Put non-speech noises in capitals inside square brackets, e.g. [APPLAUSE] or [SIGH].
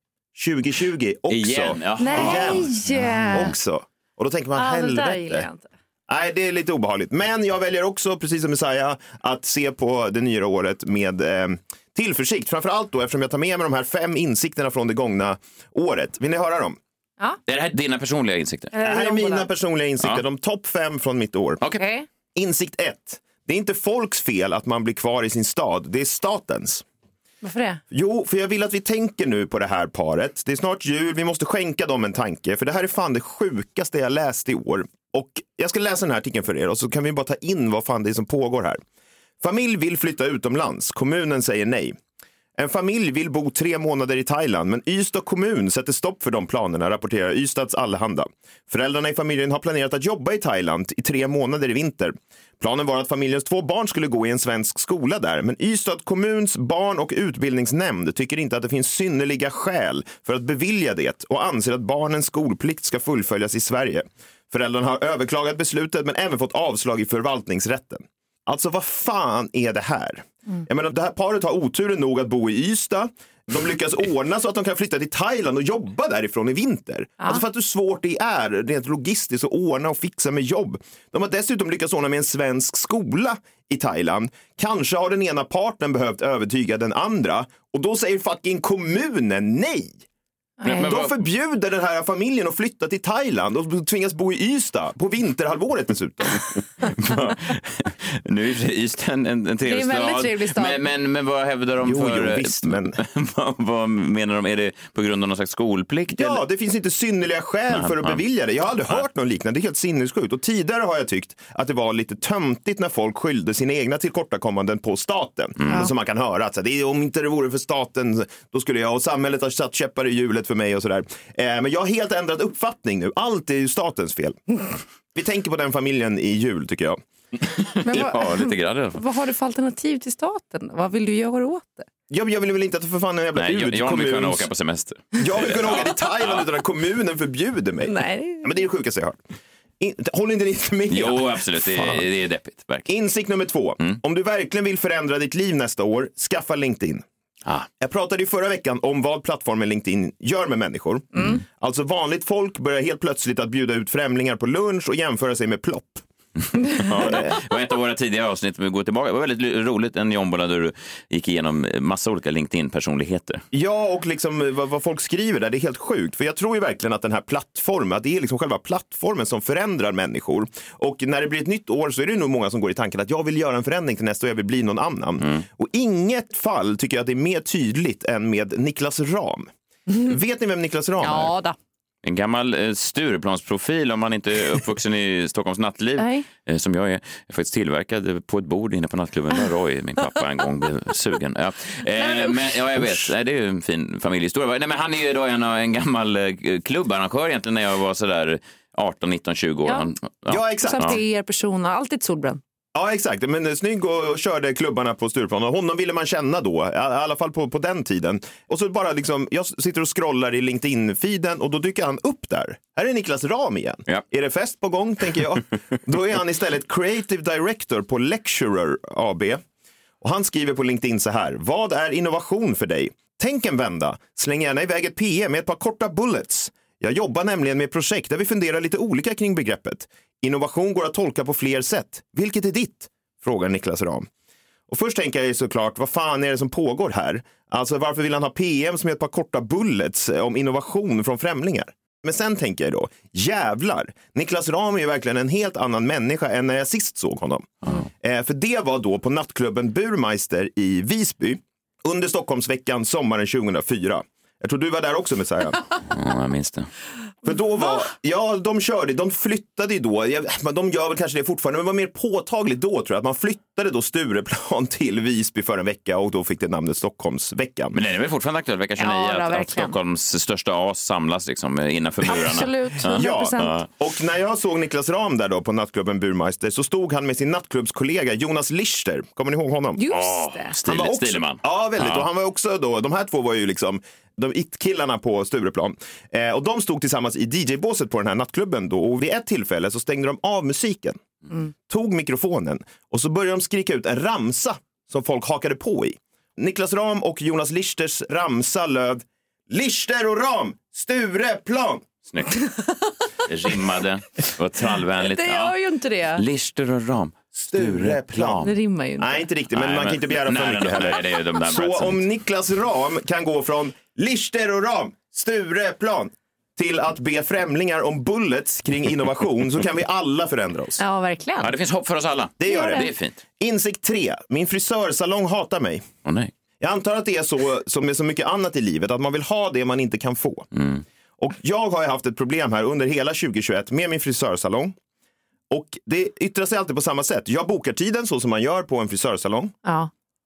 2020 också. Igen, jaha. Nej! Också. Och då tänker man där helvete. Nej, det är lite obehagligt. Men jag väljer också, precis som Messiah, att se på det nya året med eh, tillförsikt. Framför allt då eftersom jag tar med mig de här fem insikterna från det gångna året. Vill ni höra dem? Ja. Är det här dina personliga insikter? Det här är mina personliga insikter, Ja. de topp fem från mitt år. Okej. Insikt ett. Det är inte folks fel att man blir kvar i sin stad, det är statens. Varför det? Jo, för jag vill att vi tänker nu på det här paret. Det är snart jul, vi måste skänka dem en tanke, för det här är fan det sjukaste jag läst i år. Och jag ska läsa den här artikeln för er och så kan vi bara ta in vad fan det är som pågår här. Familj vill flytta utomlands, kommunen säger nej. En familj vill bo tre månader i Thailand, men Ystad kommun sätter stopp för de planerna, rapporterar Ystads Allehanda. Föräldrarna i familjen har planerat att jobba i Thailand i tre månader i vinter. Planen var att familjens två barn skulle gå i en svensk skola där, men Ystad kommuns barn och utbildningsnämnd tycker inte att det finns synnerliga skäl för att bevilja det och anser att barnens skolplikt ska fullföljas i Sverige. Föräldrarna har överklagat beslutet men även fått avslag i förvaltningsrätten. Alltså vad fan är det här? Jag menar, det här paret har oturen nog att bo i Ystad. de lyckas ordna så att de kan flytta till Thailand och jobba därifrån i vinter. Alltså för att hur svårt det är rent logistiskt att ordna och fixa med jobb. De har dessutom lyckats ordna med en svensk skola i Thailand. Kanske har den ena parten behövt övertyga den andra och då säger fucking kommunen nej. Men- men de vad- förbjuder den här familjen att flytta till Thailand och tvingas bo i Ystad på vinterhalvåret dessutom. [LAUGHS] Nu är Ystad en, en, en trevlig Det är en väldigt stad. trevlig stad. Men, men, men vad hävdar de Jo, för... jo, visst, [LAUGHS] men- vad, vad menar de? Är det på grund av någon slags skolplikt? Ja, eller? det finns inte synnerliga skäl för att bevilja det. Jag har aldrig hört något liknande. Det är helt sinnessjukt. Och tidigare har jag tyckt att det var lite töntigt när folk skyllde sina egna tillkortakommanden på staten. Mm. Som man kan höra att det är, om inte det vore för staten, då skulle jag och samhället ha satt käppar i hjulet för mig och sådär. Eh, men jag har helt ändrat uppfattning nu. Allt är ju statens fel. Vi tänker på den familjen i jul tycker jag. Men Ja, vad, lite grann i alla fall. vad har du för alternativ till staten? Vad vill du göra åt det? Jag, jag vill väl inte att för fan en jävla Nej, jag, jag vill kunna åka på semester. Jag vill kunna åka till Thailand utan att kommunen förbjuder mig. Nej. Ja, men det är det sjukaste jag har hört. In, håller inte ni med? Jo, absolut. Det, är- det är deppigt. Verkligen. Insikt nummer två. Om du verkligen vill förändra ditt liv nästa år, skaffa LinkedIn. Ah. Jag pratade i förra veckan om vad plattformen LinkedIn gör med människor. Alltså vanligt folk börjar helt plötsligt att bjuda ut främlingar på lunch och jämföra sig med plopp. [LAUGHS] Ja, det var ett av våra tidigare avsnitt. Vi går tillbaka. Det var väldigt roligt, en jombola där du gick igenom massa olika LinkedIn-personligheter. Ja, och liksom vad, vad folk skriver där, det är helt sjukt. För jag tror ju verkligen att den här plattformen, att det är liksom själva plattformen som förändrar människor. Och när det blir ett nytt år så är det nog många som går i tanken att jag vill göra en förändring till nästa år, jag vill bli någon annan. Och inget fall tycker jag att det är mer tydligt än med Niklas Ram. Vet ni vem Niklas Ram är? Ja, då. En gammal eh, Stureplansprofil om man inte är uppvuxen i [LAUGHS] Stockholms nattliv, Nej. eh, som jag är. Faktiskt tillverkad eh, på ett bord inne på nattklubben där Roy, min pappa, en gång blev sugen. Ja, [LAUGHS] eh, men, ja jag vet, Nej, det är ju en fin familjehistoria. Nej, men han är ju då en, en gammal eh, klubbarrangör egentligen när jag var sådär 18, 19, 20 år. Ja. Han, Ja, exakt. Som PR-person, alltid solbränd. Ja, exakt. Men snygg och, körde klubbarna på Stureplan. Och honom ville man känna då, i alla fall på, på den tiden. Och så bara liksom, jag sitter och scrollar i LinkedIn-feeden och då dyker han upp där. Här är Niklas Ram igen. Ja. Är det fest på gång, tänker jag. [LAUGHS] då är han istället Creative Director på Lecturer AB. Och han skriver på LinkedIn så här. Vad är innovation för dig? Tänk en vända. Släng gärna iväg ett PM med ett par korta bullets. Jag jobbar nämligen med projekt där vi funderar lite olika kring begreppet. Innovation går att tolka på fler sätt. Vilket är ditt? Frågar Niklas Ram. Och först tänker jag såklart, vad fan är det som pågår här? Alltså varför vill han ha PM som är ett par korta bullets eh, om innovation från främlingar? Men sen tänker jag då, jävlar, Niklas Ram är ju verkligen en helt annan människa än när jag sist såg honom. Eh, för det var då på nattklubben Burmeister i Visby under Stockholmsveckan sommaren 2004. Jag tror du var där också Messiah. [LAUGHS] ja, jag minns det. För då var, ja de körde, de flyttade ju då, de gör väl kanske det fortfarande, men det var mer påtagligt då tror jag, att man flyttade då Stureplan [LAUGHS] till Visby för en vecka och då fick det namnet Stockholmsveckan. Men den är väl fortfarande aktuell vecka 29 Ja, att, att. Stockholms största as samlas liksom, eh, innanför murarna. [LAUGHS] Absolut, Ja. 100%. Ja. Och när jag såg Niklas Ram där då på nattklubben Burmeister så stod han med sin nattklubbskollega Jonas Lichter. Kommer ni ihåg honom? Just det. Han stilig, var också, stilig man. Ja, väldigt. Ja. Och han var också då, de här två var ju liksom de it-killarna på Stureplan. Eh, och de stod tillsammans i DJ-båset på den här nattklubben då och vid ett tillfälle så stängde de av musiken, tog mikrofonen och så började de skrika ut en ramsa som folk hakade på i. Niklas Ram och Jonas Lichters ramsa löd Lichter och Ram, Stureplan. Snyggt. Det rimmade, det var trallvänligt. Det gör ju inte det. Lister och Ram, Stureplan. Det rimmar ju inte. Nej, inte riktigt, men Nej, man men- kan inte begära nej, för nej, mycket nej, heller. ju de där Så om Niklas Ram kan gå från Lichter och Ram, Stureplan, till att be främlingar om bullets kring innovation så kan vi alla förändra oss. Ja, verkligen. Ja, det finns hopp för oss alla. Det gör det. Det är fint. Insikt 3. Min frisörsalong hatar mig. Åh nej. Jag antar att det är så som med så mycket annat i livet, att man vill ha det man inte kan få. Och jag har ju haft ett problem här under hela 2021 med min frisörsalong. Och det yttrar sig alltid på samma sätt. Jag bokar tiden så som man gör på en frisörsalong. Ja.